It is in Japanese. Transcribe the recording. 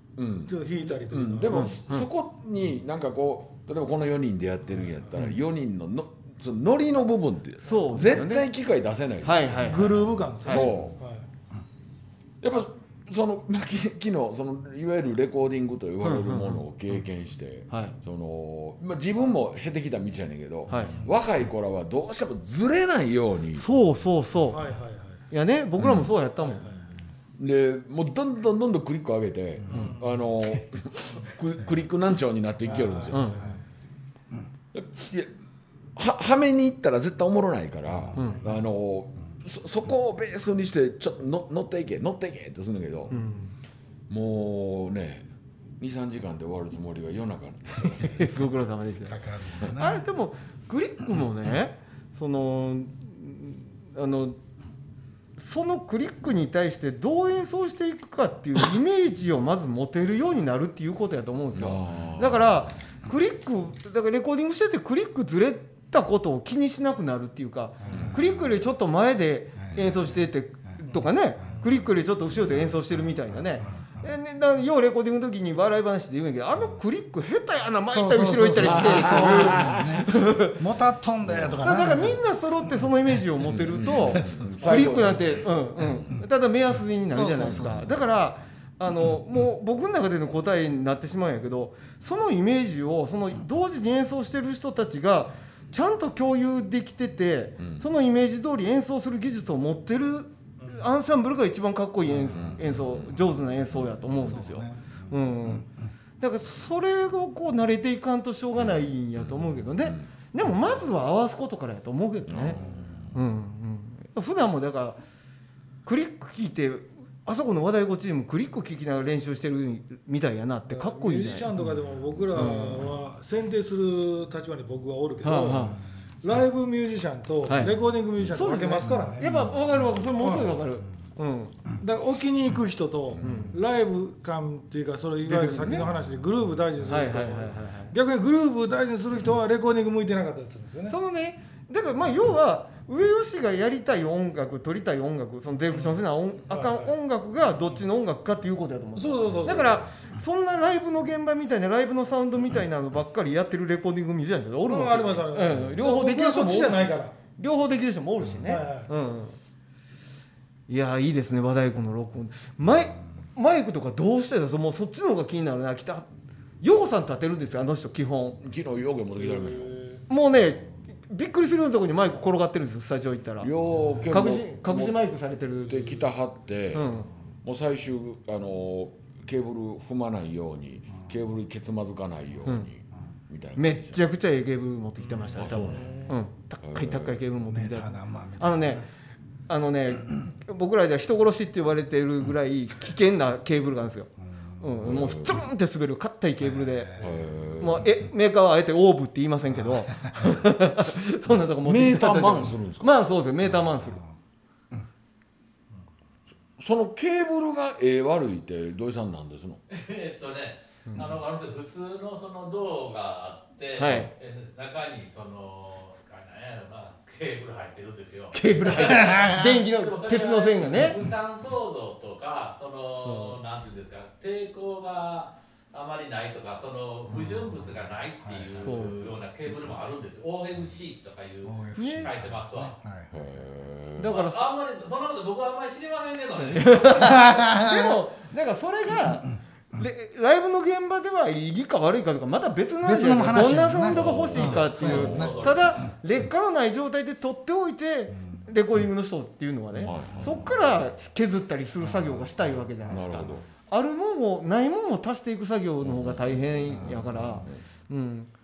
うんちょっと引いたりとうか、ん、でも、うんそこになんかこう例えばこの4人でやってるんやったら4人ののそのノリの部分ってそうですよ絶ね対機械出せない、はいはいグルーヴ感ですよね、そうやっぱそのまあき昨日そのいわゆるレコーディングと言われるものを経験して、はいそのまあ、自分も経てきた道やねんけど、はい若い子らはどうしてもずれないようにそうそうそう、はいはいはいはいい、やね僕らもそうやったもん、でもうどんどんどんどんクリック上げて、あのク クリック難聴になっていけるんですよ。うんいやははめに行ったら絶対おもろないから、あのそそこをベースにしてちょっとの乗っていけ乗っていけってするんだけど、もうね23時間で終わるつもりが夜中に ご苦労様でしたかかるもんなあれでもグリックもねそのんあのそのクリックに対してどう演奏していくかっていうイメージをまず持てるようになるっていうことやと思うんですよあーだからクリックだからレコーディングしててクリックずれたことを気にしなくなるっていうかクリックよりちょっと前で演奏しててとかねクリックよりちょっと後ろで演奏してるみたいなねえねだからようレコーディングの時に笑い話で言うんやけどあのクリック下手やな前行ったり後ろ行ったりしてそうそうそうそうもたっとんだよとかだからみなんな揃ってそのイメージを持てるとクリックなんて、うんうん、ただ目安になるじゃないですそうそうそうそかうだからあのもう僕の中での答えになってしまうんやけどそのイメージをその同時に演奏してる人たちがちゃんと共有できてて、そのイメージ通り演奏する技術を持ってるアンサンブルが一番かっこいい演,、演奏上手な演奏やと思うんですよ。そうねうんうんだからそれをこう慣れていかんとしょうがないんやと思うけどね、でもまずは合わすことからやと思うけどね、うんうん、普段もだからクリック聞いてあそこの和太鼓チームクリック聞きながら練習してるみたいやなってかっこいいミじュゃーなジいシャンとかでも僕らは選定する立場に僕はおるけど、はあはあライブミュージシャンとはいレコーディングミュージシャンとそう分でけすねますからね、やっぱ分かる分かるそれものすごい分かる、うんだから置きに行く人と、ライブ感っていうかそれいわゆる先の話でグルーブ大事にする人とはいはいはいはい逆にグルーブ大事にする人はレコーディング向いてなかったりするんですよねそのねだからまあ要は上吉がやりたい音楽取りたい音楽そのディレクションせな音あかん音楽がどっちの音楽かっていうことやと思うそうそうそうそうだからそんなライブの現場みたいなライブのサウンドみたいなのばっかりやってるレコーディング見せないけどおるうのんありますありますうん両方でき僕はる人そっもちおじゃるないしから両方できる人もおるしね、はいはいうんいやーいいですね和太鼓の録音マイマイクとかどうしてだもうそっちの方が気になるな北ようさん立てるんですよあの人基本昨日ようけ持ってきてありましたよもうねびっくりするようなところにマイク転がってるんですよスタジオ行ったら隠ようけし隠しマイクされてるで来たはって、うんもう最終あのケーブル踏まないようにケーブルけつまずかないように、みたいなめっちゃくちゃええケーブル持ってきてましたね多分うん高へいえ高いケーブル持ってメきーてター何万みたいあなのねあのね僕らでは人殺しって言われてるぐらい危険なケーブルがあるんですよ、うん、もうストゥルンって滑る硬いケーブルで、もうえメーカーはあえてオーブって言いませんけど そんなとこ持ってきてたメーターマンするんですかマンそうですよメーターマンするそのケーブルがええ悪いって土井さんなんですのえっとね、あの、あの人普通のその銅があって、はいえ中にその、なんやろな、ケーブル入ってるんですよ。ケーブル入ってる電気の鉄の線がね無酸素度とか、その、なんていうんですか、抵抗があまりないとか、その不純物がないっていうようなケーブルもあるんです。OFC とかいう、書 OFC いてますわ。はいだからあんまり、そんなこと僕はあんまり知りませんけどね。でもなんかそれがでライブの現場ではいいか悪いかとかまた別の話別の話どんなサウンドが欲しいかっていううんそうやねただ劣化のない状態で取っておいてレコーディングの人っていうのはね、そこから削ったりする作業がしたいわけじゃないでなするかほどあるもんをないもんを足していく作業の方が大変やから、うん、